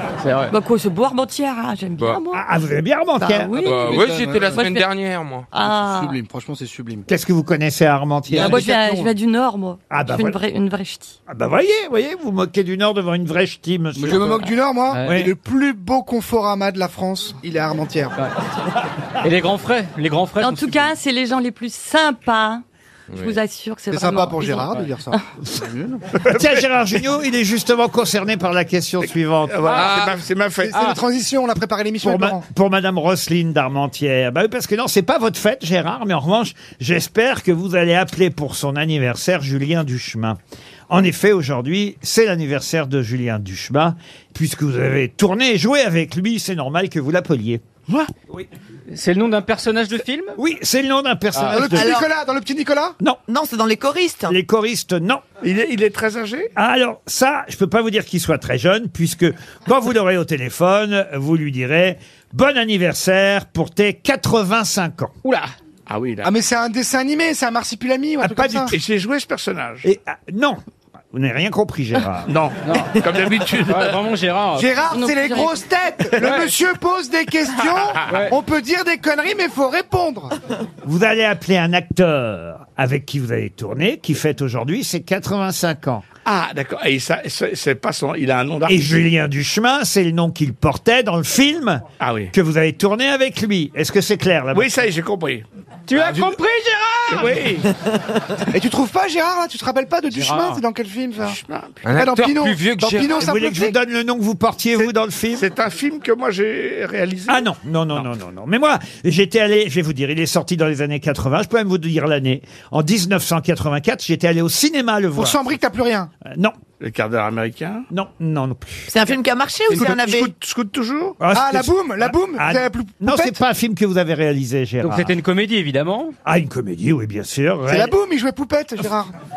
C'est vrai. Bah quoi, se boire Armentières, hein, j'aime bien Bah. moi. Ah, vous aimez bien Armentières Bah oui. Bah oui, j'étais la Moi, je semaine fais- dernière, moi. Ah. C'est Sublime, franchement, c'est sublime. Qu'est-ce que vous connaissez à Armentières Bah, moi, je viens, je viens du Nord, moi. Ah, bah, je suis une voilà. vraie, une vraie ch'ti. Ah bah voyez, voyez, vous moquez du Nord devant une vraie ch'ti, monsieur. Je me moque du Nord, moi. Ouais. Et le plus beau Conforama de la France, il est à Armentières. Et les grands frais Les grands frais En tout cas, c'est les gens les plus sympas. Je Oui. vous assure que c'est C'est vraiment... sympa pour ils ont- Gérard de dire ça. C'est nul. Tiens, Gérard Junior, il est justement concerné par la question suivante. Voilà, c'est ma, Euh, C'est fête. Ah. c'est la transition, on a préparé l'émission. Pour, avec ma- Laurent. pour Madame Roselyne d'Armentière. Bah oui, parce que non, c'est pas votre fête, Gérard, mais en revanche, j'espère que vous allez appeler pour son anniversaire Julien Duchemin. En effet, aujourd'hui, c'est l'anniversaire de Julien Duchemin. Puisque vous avez tourné et joué avec lui, c'est normal que vous l'appeliez. Moi Oui. C'est le nom d'un personnage de film Oui, c'est le nom d'un personnage Dans Ah, le de petit Nicolas, dans le petit Nicolas Non. Non, c'est dans les choristes. Les choristes, non. Il est, il est très âgé Ah, Alors ça, je peux pas vous dire qu'il soit très jeune, puisque quand vous l'aurez au téléphone, vous lui direz bon anniversaire pour tes 85 ans. Oula Ah oui, là. Ah mais c'est un dessin animé, c'est un marsipulami ou un truc pas comme du ça. Et j'ai joué ce personnage. Et ah, non, vous n'avez rien compris, Gérard. Non, comme d'habitude. Ouais, Vraiment Gérard. Gérard, Non, c'est les Gérard. grosses têtes. Le Ouais. monsieur pose des questions. Ouais. On peut dire des conneries, mais faut répondre. Vous allez appeler un acteur avec qui vous avez tourné, qui fête aujourd'hui ses 85 ans. Ah, d'accord. Et ça, c'est c'est pas son. Il a un nom Et d'artiste. Julien Duchemin, c'est le nom qu'il portait dans le film Ah oui. que vous avez tourné avec lui. Est-ce que c'est clair là Oui, ça y est, j'ai compris. Ah, Tu as compris Gérard Oui. Et tu trouves pas Gérard là Tu te rappelles pas de Gérard. Duchemin C'est dans quel film ça Un Ah, dans acteur Pinot. plus vieux que Dans Gérard. Pinot, Vous voulez que je vous Sympathique. donne le nom que vous portiez vous dans le film C'est un film que moi j'ai réalisé. Ah non, non, non, non, non, non. Mais moi, j'étais allé, je vais vous dire, il est sorti dans les années 80, je peux même vous dire l'année. En 1984, j'étais allé au cinéma le Pour voir. 100 briques, t'as plus rien. Euh, non, Le quart d'heure américain. non, non, non plus. C'est un film qui a marché ou c'est un Je AV scoute- scoute toujours Ah, c'était- la boum, la boum. Ah, c'est la plus- non, poupette. c'est pas un film que vous avez réalisé, Gérard. Donc c'était une comédie évidemment. Ah, une comédie, oui, bien sûr. C'est la boum, il jouait poupette, Gérard.